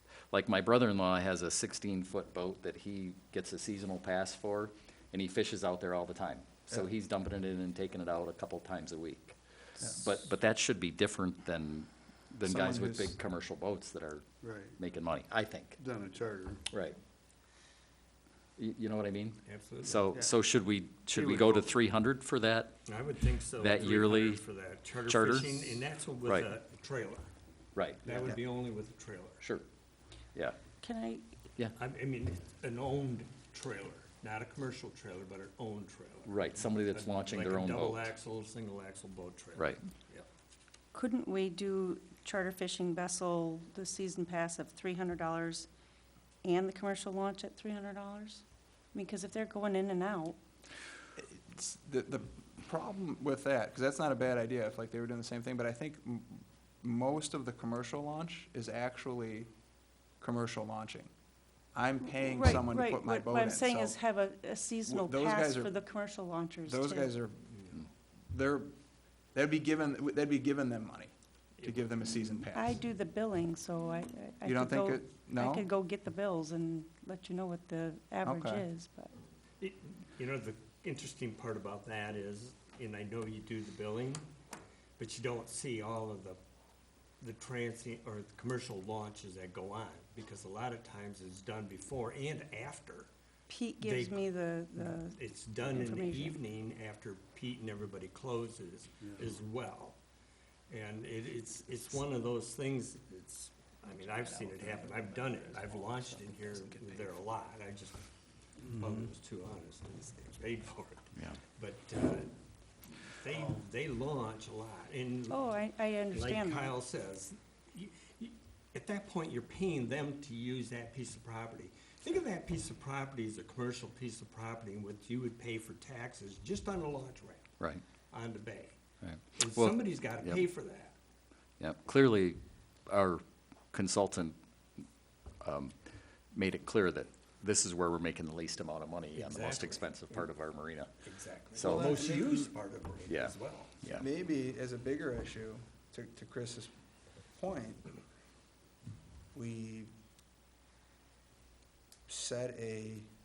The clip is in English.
like my brother-in-law has a sixteen-foot boat that he gets a seasonal pass for, and he fishes out there all the time. So he's dumping it in and taking it out a couple times a week. But, but that should be different than, than guys Someone with who's- big commercial boats that are Right, making money, I think. done a charter. Right. You, you know what I mean? Absolutely. So, Yeah. so should we, should Here we we go go. to three hundred for that? I would think so. That 300 yearly For that charter charter? fishing, and that's with Right. a trailer. Right, That would be only with a trailer. sure, yeah, Can I, yeah, I, I mean, an owned trailer, not a commercial trailer, but an owned trailer. right, somebody that's Like- launching their own Like a double boat. axle, single axle boat trailer. Right. Yep. couldn't we do charter fishing vessel, the season pass of three hundred dollars and the commercial launch at three hundred dollars? I mean, because if they're going in and out, it's- the, the problem with that, because that's not a bad idea, if like they were doing the same thing, but I think m- most of the commercial launch is actually commercial launching. I'm paying Right, someone to right, put my what- boat in. What I'm saying so is have a, a seasonal those pass guys are- for the commercial launchers Those too. guys are, they're, they'd be given, they'd be giving them money to give them a season pass. I do the billing, so I, I- I You don't could think go, it, I no? could go get the bills and let you know what the average Okay. is, but. It- You know, the interesting part about that is, and I know you do the billing, but you don't see all of the, the transient or the commercial launches that go on, because a lot of times it's done before and after. Pete They- gives me the, the, It's done in the Information. evening after Pete and everybody closes as well. And it, it's, it's one of those things, it's, I mean, I've seen it happen, I've done it, I've launched in here, there a lot, I just, well, it was too honest, I just paid for it. Yeah. But, uh, they, they launch a lot, and oh, I, I like understand that. Kyle says, you, you, at that point, you're paying them to use that piece of property. Think of that piece of property as a commercial piece of property in which you would pay for taxes just on the launch ramp Right, on the bay. right, And Well, somebody's gotta yep. pay for that. yeah, clearly, our consultant, um, made it clear that this is where we're making the least amount of money on the most Exactly. expensive part of our marina, Exactly. So- The most used part of it Yeah. as well. yeah. Maybe as a bigger issue, to, to Chris's point, we set a